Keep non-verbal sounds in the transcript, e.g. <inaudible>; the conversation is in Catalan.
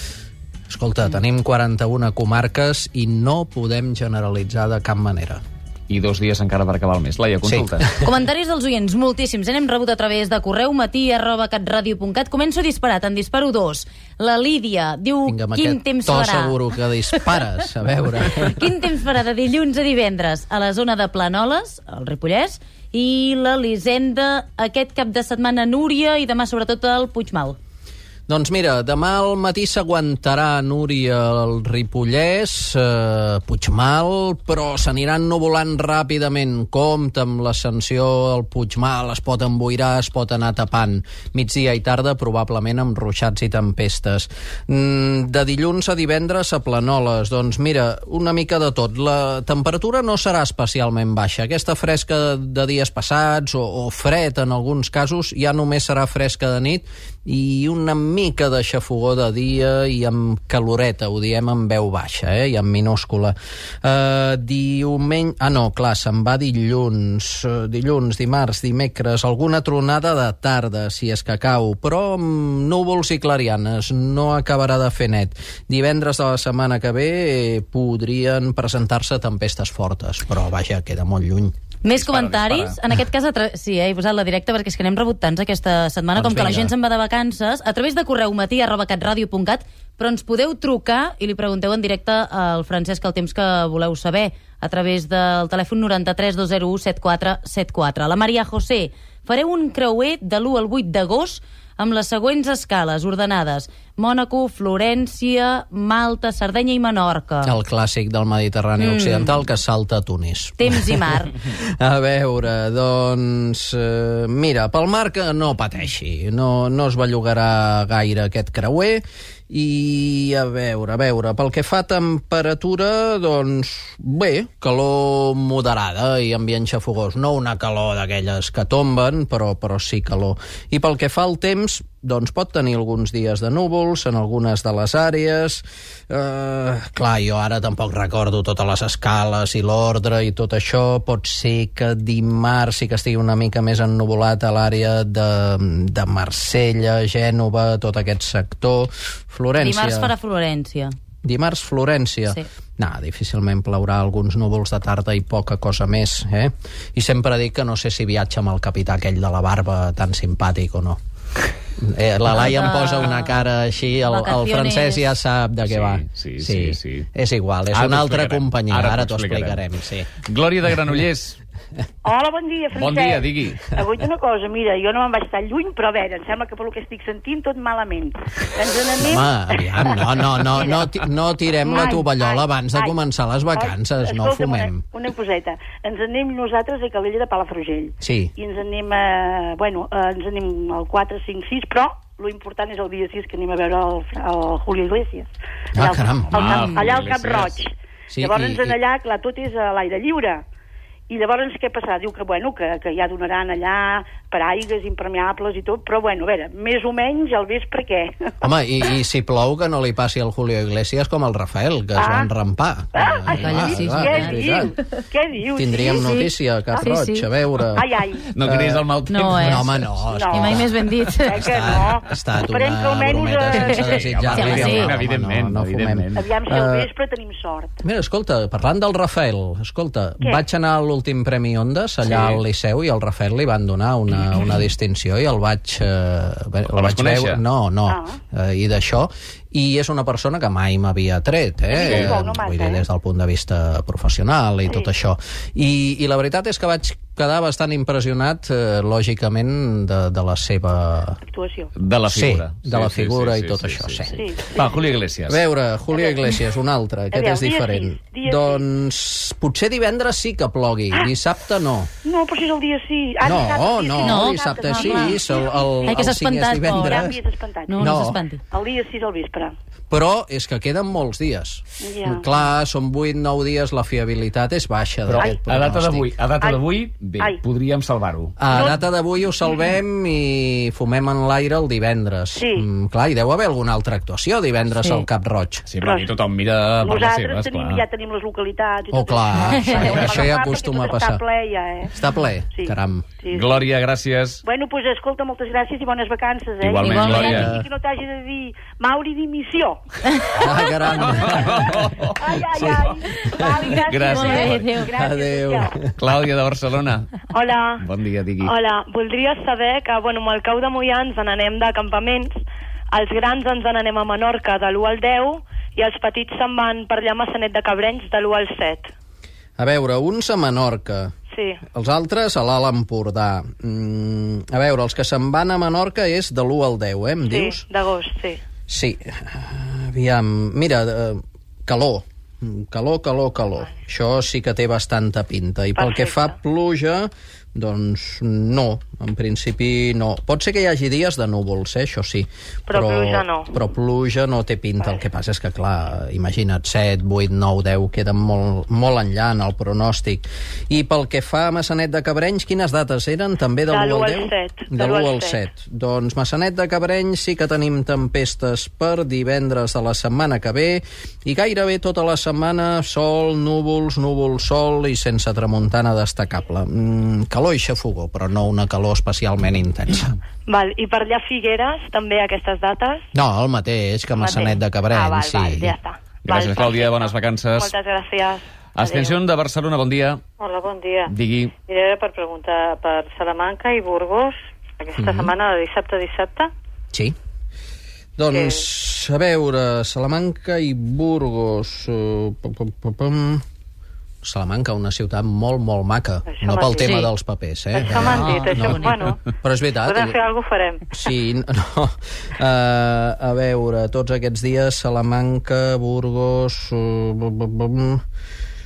Escolta, tenim 41 comarques i no podem generalitzar de cap manera. I dos dies encara per acabar el mes. Laia, <laughs> consulta. Sí. Comentaris dels oients, moltíssims. N'hem rebut a través de correu matí arroba catradio.cat. Començo disparat, en disparo dos. La Lídia diu Vinga, amb quin aquest temps to farà. seguro que dispares, a veure. <laughs> Quin temps farà de dilluns a divendres a la zona de Planoles, al Ripollès, i l'Elisenda aquest cap de setmana a Núria i demà sobretot al Puigmal. doncs mira, demà al matí s'aguantarà Núria al Ripollès, eh, Puigmal, però s'aniran nuvolant ràpidament. Compte amb l'ascensió al Puigmal, es pot emboirar, es pot anar tapant. Migdia i tarda, probablement amb ruixats i tempestes. Mm, de dilluns a divendres a Planoles, doncs mira, una mica de tot. La temperatura no serà especialment baixa. Aquesta fresca de dies passats o, o fred en alguns casos ja només serà fresca de nit i una mica de xafogó de dia i amb caloreta, ho diem en veu baixa eh? i en minúscula. Uh, diumenge... Ah, no, clar, se'n va dilluns, eh, dilluns, dimarts, dimecres, alguna tronada de tarda, si és que cau, però amb núvols i clarianes, no acabarà de fer net. Divendres de la setmana que ve eh, podrien presentar-se tempestes fortes, però vaja, queda molt lluny. Més Dispara, comentaris. dispara. En aquest cas, a tra... sí, eh, he posat la directa perquè és que n'hem rebut tants aquesta setmana, Doncs com que la vinga. gent se'n va de vacances, a través de correu matí arroba catradio.cat, però ens podeu trucar i li pregunteu en directe al Francesc el temps que voleu saber a través del telèfon 93 201 7474. La Maria José, fareu un creuer de l'1 al 8 d'agost amb les següents escales ordenades. Mònaco, Florència, Malta, Sardenya i Menorca. El clàssic del Mediterrani mm. Occidental que salta a Tunis. Temps i mar. A veure, doncs... Eh, mira, pel mar que no pateixi, no, no es bellugarà gaire aquest creuer, i a veure, a veure, pel que fa a temperatura, doncs bé, calor moderada i ambient xafogós, no una calor d'aquelles que tomben, però, però sí calor. I pel que fa al temps, doncs pot tenir alguns dies de núvols en algunes de les àrees. Eh, clar, jo ara tampoc recordo totes les escales i l'ordre i tot això. Pot ser que dimarts sí que estigui una mica més ennuvolat a l'àrea de, de Marsella, Gènova, tot aquest sector. Florència... Dimarts farà Florència. Dimarts, Florència. Sí. No, difícilment plourà alguns núvols de tarda i poca cosa més, eh? I sempre dic que no sé si viatja amb el capità aquell de la barba tan simpàtic o no. Eh, la Laia em posa una cara així, el, el Vacaciones. francès ja sap de què Sí, va. sí, sí, sí. És igual, és Ara ara t'ho una altra explicarem. companyia, Ara ara, t'ho t'ho explicarem. explicarem. sí. Glòria de Granollers. Hola, bon dia, Francesc. Bon dia, digui. Avui una cosa, mira, jo no me'n vaig tan lluny, però a veure, em sembla que pel que estic sentint tot malament. Ens n'anem... Home, aviam, no, no, no, no, ti- no tirem la Ai, tovallola ai, abans de ai. començar les vacances, no Escolta'm, fumem. Una, una coseta. Ens anem nosaltres a Calella de Palafrugell. Sí. I ens anem a... Bueno, eh, ens anem al 4, 5, 6, però lo important és el dia 6 que anem a veure el, el Julio Iglesias. Ah, caram, al home, camp, allà al Julio Cap Iglesias. Roig. Sí, Sí, llavors, i- i, en allà, clar, tot és a l'aire lliure. I llavors què passarà? Diu que, bueno, que, que ja donaran allà paraigues impermeables i tot, però, bueno, a veure, més o menys al vespre què? Home, i, i si plou que no li passi al Julio Iglesias com al Rafael, que ah. es Ah. van rampar. Ah, sí, sí, sí, què és veritat. dius? Què dius? Tindríem Sí, sí. notícia, Cap Ah, sí, Roig, sí. a veure... Ai, ai. No cridis el mal temps. No, eh? No, home, no. No. I mai més ben dit. Eh, que no. Ha estat Esperem que una almenys, brometa eh, sense sí. desitjar. Sí, home, sí. Evidentment, no, no fumem. evidentment. Aviam si al Eh, vespre tenim sort. Mira, escolta, parlant del Rafael, escolta, Què? Què? vaig anar a l'últim Premi Ondas allà sí. Sí. al Liceu i al Rafael li van donar una, <clears throat> una distinció i el vaig... Eh, bé, el vas vaig conèixer? veure- No, no, ah. Ah. eh, i d'això. I és una persona que mai m'havia tret, eh? Sí, Eh, no, no mata, Vull dir, eh? des del punt de vista professional i sí. tot això. I, I la veritat és que vaig quedar bastant impressionat, eh, lògicament, de, de la seva... Actuació. De la figura. Sí, de la figura i tot això, sí. Sí. Va, Julio A Iglesias. veure, Julio Iglesias, un altre, aquest veure, és dia diferent. sis, dia doncs potser divendres sí que plogui, dissabte no. No, però si és el dia 6. Ah, no, dissabte, no, no, dissabte no, sí, clar. el, el, Ai, que el s'ha cinc és espantat, Ja divendres. m'hi has espantat. No, no, No. s'espanti. El dia 6 al vespre. Però és que queden molts dies. Ja. Clar, són 8-9 dies, la fiabilitat és baixa Però d'aquest a data d'avui, pronòstic. a data Ai. d'avui, bé, Ai. podríem salvar-ho. A data d'avui ho salvem i fumem en l'aire el divendres. Sí. Mm, clar, hi deu haver alguna altra actuació divendres Sí. al Cap Roig. Sí, però aquí tothom mira per les Nosaltres seves, tenim, clar. ja tenim les localitats. i Oh, tot clar, sí, Sabeu això agafar ja perquè acostuma tot a passar. Està ple ja, eh? Està ple? Caram. Sí. Glòria, gràcies. Bueno, doncs pues, escolta, moltes gràcies i bones vacances, eh? Igualment, I Glòria. I que no t'hagi de dir Mauri dimissió. <laughs> Ah, gran. Ai, ai, ai. Vale, gràcies. Gràcies. eh? Molt bé, adéu. Gràcies, Adéu. adéu. Clàudia de Barcelona. Hola. Bon dia, digui. Hola, voldria saber que, bueno, amb el cau de Mollà ens n'anem de campaments, els grans ens n'anem a Menorca de l'1 al 10 i els petits se'n van per allà a Massanet de Cabrenys de l'1 al 7. A veure, uns a Menorca, Sí. els altres a l'Alt Empordà. Mm, a veure, els que se'n van a Menorca és de l'1 al 10, eh, em dius? Sí, d'agost, sí. Sí. Aviam, mira, eh, calor. Mm, Calor, calor, calor. Això sí que té bastanta pinta. I pel que fa a pluja, doncs no, en principi no. Pot ser que hi hagi dies de núvols, eh, això sí. Però pluja no. Però pluja no té pinta. El que passa és que, clar, imagina't, 7, 8, 9, 10, queda molt, molt enllà en el pronòstic. I pel que fa a Massanet de Cabrenys, quines dates eren? També de De l'1 l'u al al 10? set, De l'1 al 7. Doncs Massanet de Cabrenys sí que tenim tempestes per divendres de la setmana que ve i gairebé tota la setmana sol, núvols, núvols, sol i sense tramuntana destacable. Mm, calor i xafogó, però no una calor especialment intensa. Val, I per allà Figueres, també aquestes dates? No, el mateix que Massanet de Cabrenys. Ah, val, val, sí. ja està. Gràcies, Clàudia, bones vacances. Moltes gràcies. Extensió de Barcelona, bon dia. Hola, bon dia. Digui. Mira, era per preguntar per Salamanca i Burgos aquesta Mhm. setmana, de dissabte a dissabte. Sí. Doncs, a veure, Salamanca i Burgos... eh, pum, pum, pum, pum. Salamanca, una ciutat molt, molt maca. Això no pel mateix. tema Sí. dels papers, eh? Això m'han dit, Ah, això, no. bueno. Però és Ah, veritat. eh? Podem fer alguna cosa, farem. Sí, no. Uh, a veure, tots aquests dies, Salamanca, Burgos... Uh, bum, bum, bum.